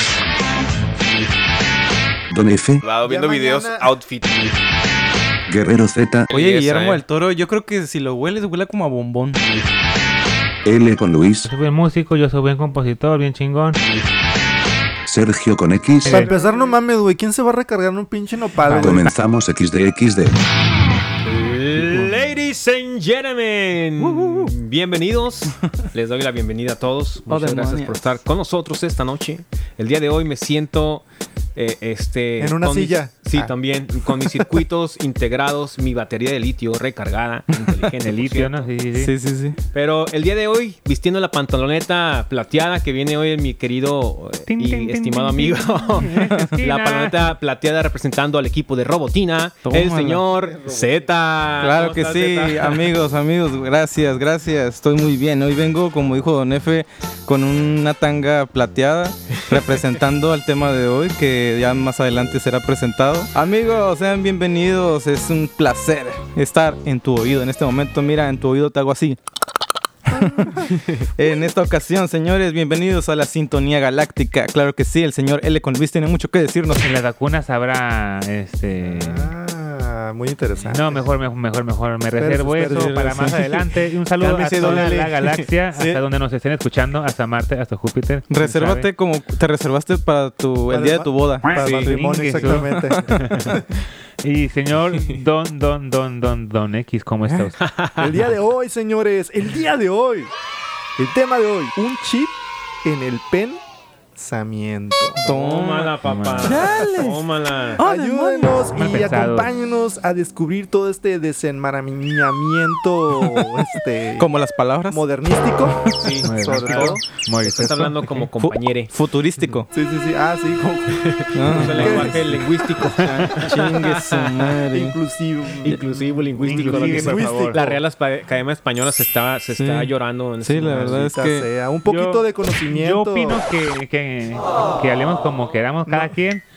Don F, Va viendo mañana- videos outfit. Guerrero Z, Oye, Esa, Guillermo eh. del Toro, yo creo que si lo hueles, huele como a bombón. L con Luis, Yo soy buen músico, yo soy buen compositor, bien chingón. Sergio con X. Eh. Para Eh. empezar, empezar, no mames, güey. ¿Quién se va a recargar un pinche Ah, nopal, güey? Comenzamos XDXD. Ladies and gentlemen, bienvenidos. Les doy la bienvenida a todos. Oh, Muchas gracias demonios. por estar con nosotros esta noche. El día de hoy me siento eh, este En una con mis- silla. sí, Ah. también con mis circuitos integrados, mi batería de litio recargada, inteligente, El por litio, cierto. ¿no? Sí, sí, sí. Sí, sí, sí. Pero el día de hoy, vistiendo la pantaloneta plateada que viene hoy en mi querido eh, Tin, y tin, tin, estimado tin, amigo, tin. Esquina. la pantaloneta plateada representando al equipo de Robotina, el Tómala. señor Z. Claro ¿Cómo que estás, sí, Zeta? amigos, amigos, gracias, gracias. Estoy muy bien. Hoy vengo, como dijo Don Efe, con una tanga plateada, representando al tema de hoy, que ya más adelante será presentado. Amigos, sean bienvenidos. Es un placer estar en tu oído. En este momento, mira, en tu oído te hago así. en esta ocasión, señores, bienvenidos a la Sintonía Galáctica. Claro que sí, el señor L. con Luis tiene mucho que decirnos. En las vacunas habrá este. Ah, muy interesante. No, mejor, mejor, mejor, mejor. Me Espérese, reservo espérese, eso para espérese. más adelante. Y un saludo Cálmese, a don toda Eli. la galaxia, Sí. hasta donde nos estén escuchando, hasta Marte, hasta Júpiter. ¿Quién Resérvate como te reservaste para tu, el Para día el de tu ba- boda. Para el Sí. matrimonio, Ingueso. exactamente. sabe? Y señor Don, Don, Don, Don, Don X, ¿cómo Ah, está usted? El día de hoy, señores. El día de hoy. El tema de hoy. Un chip en el pensamiento. Tómala, papá. Chales. Tómala. Oh. Ah, Ayúdenos Mal y pensado. acompáñenos a descubrir todo este desenmarañamiento este, Como las palabras. modernístico, Sí, sobre claro. todo. Morisco. Estás hablando como Fu- compañere. Futurístico. Sí, sí, sí. Ah, sí, como Ah. Es el lenguaje lingüístico. Chingue su madre. inclusivo. Inclusivo, lingüístico. Inclusive, lo que sea. por favor. La Real Aspa- Academia Española se está, se Sí. está llorando. En Sí, este la momento. verdad es Maldita que. sea, eh, un poquito Yo- de conocimiento. Yo opino que, que, que hablemos como queramos cada quien,